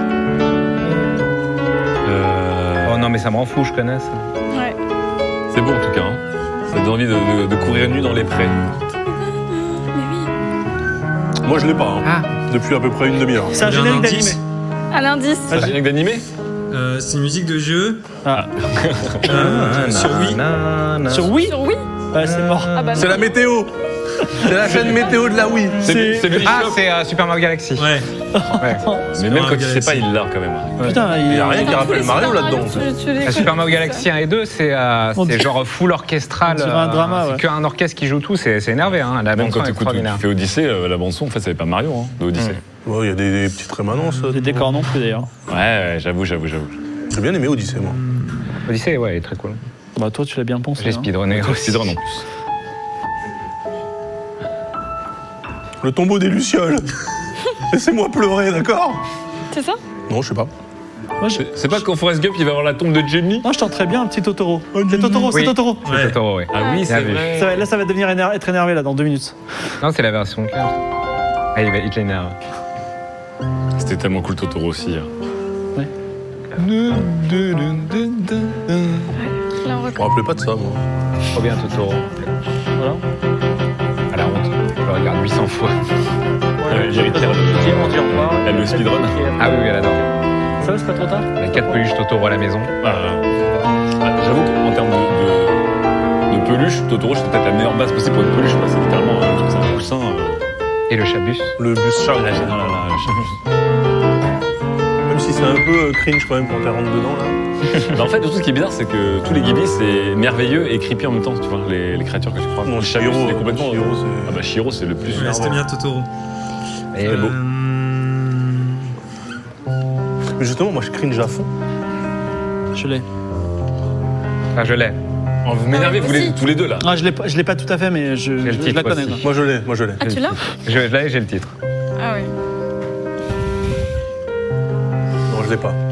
Euh, Oh non, mais ça me rend fou, je connais ça. Ouais. c'est beau en tout cas. hein. Ça donne envie de, de- de courir nu dans les prés. Mais oui. Moi, je l'ai pas. hein. Ah. Depuis à peu près une demi-heure. C'est un J'ai un générique d'anime. indice. Un indice. Ça vient avec d'animé Euh, c'est une musique de jeu. Ah. Euh, Ah, sur Ah, Wii. Na, na. Sur Wii Sur oui Ouais, c'est mort. Ah bah non. Ah, C'est la météo. C'est la chaîne météo de la Wii. C'est c'est Billy Ah, Shop. c'est euh, Super Mario Galaxy. ah. Ouais. Ouais. Mais même quand Mario Ah, tu sais pas, Galaxy. il l'a quand même. Putain, il Il y a Attends, rien qui tous les rappelle Super Mario là-dedans. tu- tu les Ah, Super Mario connais, Galaxy 1 et 2, c'est euh, On c'est dirait- genre full orchestral. euh, on dirait un drama, c'est ouais. qu'un orchestre qui joue tout, c'est c'est énervé. Hein. La Même bande quand son est tu écoutes- tu extraordinaire. fais Odyssée, euh, la bande son, en fait, c'est pas Mario, hein, de Odyssée. Ouais, Il y a des, des petites rémanences. Des décors non plus d'ailleurs. Mm. Ouais, ouais, j'avoue, j'avoue, j'avoue. J'ai bien aimé Odyssée, moi. Odyssey, ouais, elle est très cool. Bah toi tu l'as bien poncé. J'ai hein. speedrunné aussi. C'est drôle en plus. Le tombeau des Lucioles. Laissez-moi pleurer, d'accord C'est ça Non, je sais pas. Moi, je... C'est pas quand Forrest Gump, il va voir la tombe de Jenny Non, je tenterais bien un petit Totoro. C'est Totoro, Oui. c'est Totoro. C'est Ouais. Totoro, ouais. Ah oui, Bien c'est vu. vrai. Ça va- là, ça va devenir éner- être énervé là dans deux minutes. Non, c'est la version 15. Ah, il va- il te l'énerve. C'était tellement cool Totoro aussi. hein. Là, on Je me reconnaît. rappelais pas de ça, moi. Trop bien, Totoro. Voilà. À la honte. Je le regarde 800 fois. Euh, Jerry Terrell. Elle le speedrun. Ah oui, oui, elle adore. Ça va, c'est pas trop tard La 4 peluches Totoro à la maison. Ah, ah, J'avoue qu'en termes de, de, de peluche, Totoro, c'est peut-être la meilleure base possible pour une peluche. quoi. C'est littéralement euh, je trouve ça un coussin. euh. Et le chabus. Le bus Ah Charles. là, j'ai- ah là là, Même si c'est un peu euh, cringe quand même quand t'es rentre dedans, là. j'ai- Bah, en fait, tout ce qui est bizarre, c'est que tous les Ghibli, c'est merveilleux et creepy en même temps, tu vois, les, les créatures que tu crois. Non, Chihiro, Chihiro, c'est complètement. Chihiro, c'est- Ah bah, Chihiro, c'est le plus. Ouais, c'était bien Totoro. Et beau. Mais justement, moi, je cringe à fond. Je l'ai. Ah, je l'ai. Oh, vous m'énervez, vous les- tous les deux là. Ah, je l'ai pas, je l'ai pas tout à fait, mais je, le je- je titre la connais. aussi. quoi. Moi, je l'ai, moi, je l'ai. Ah, tu l'as Je, je l'ai, j'ai le titre. Ah oui. Non, je l'ai pas.